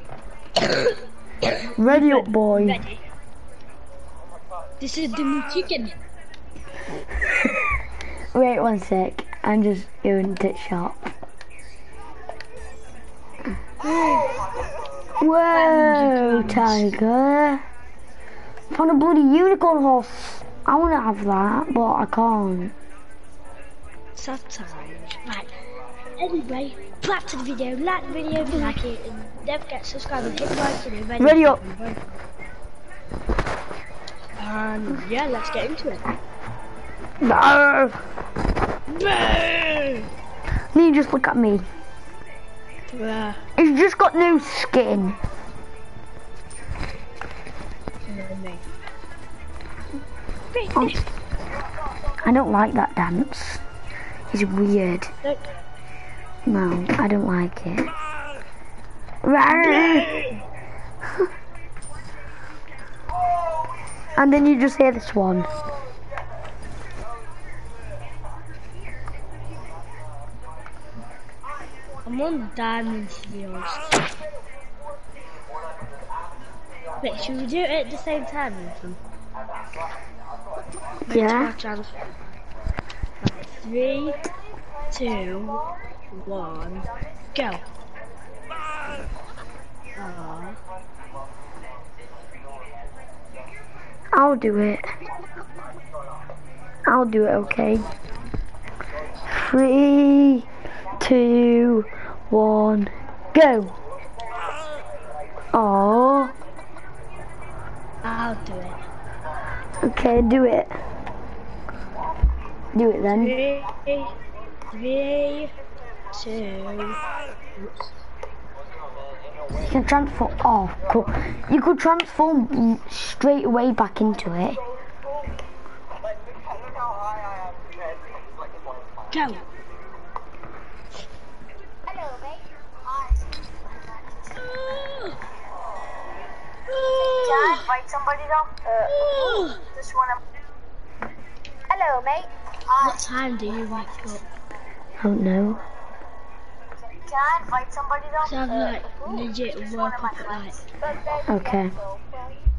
Ready up, boy. Ready? This is the new chicken. Wait one sec. I'm just going to shop. Whoa, tiger. Found a bloody unicorn horse. I want to have that, but I can't. Sometimes. Anyway, back to the video. Like the video if you like it. And don't forget to subscribe and hit the like button. Ready, Ready up. And yeah, let's get into it. No. Boo! You just look at me. Bruh. He's just got no skin. Oh. I don't like that dance. It's weird. Look. No, I don't like it. And then you just hear this one. I'm on be honest. Wait, should we do it at the same time, Nathan? Yeah. Three, two, one, go. I'll do it. I'll do it, okay? Three, two, one, go. Oh, I'll do it. okay, do it. Do it then. Three, three, two. You can transform. Oh, cool. You could transform straight away back into it. Go. Can I invite somebody though? Uh, just wanna. Hello, mate. What time do you wake up? I don't know. Can I invite somebody though? So I'm uh, like Ooh, legit she's woke one of my up at like Okay.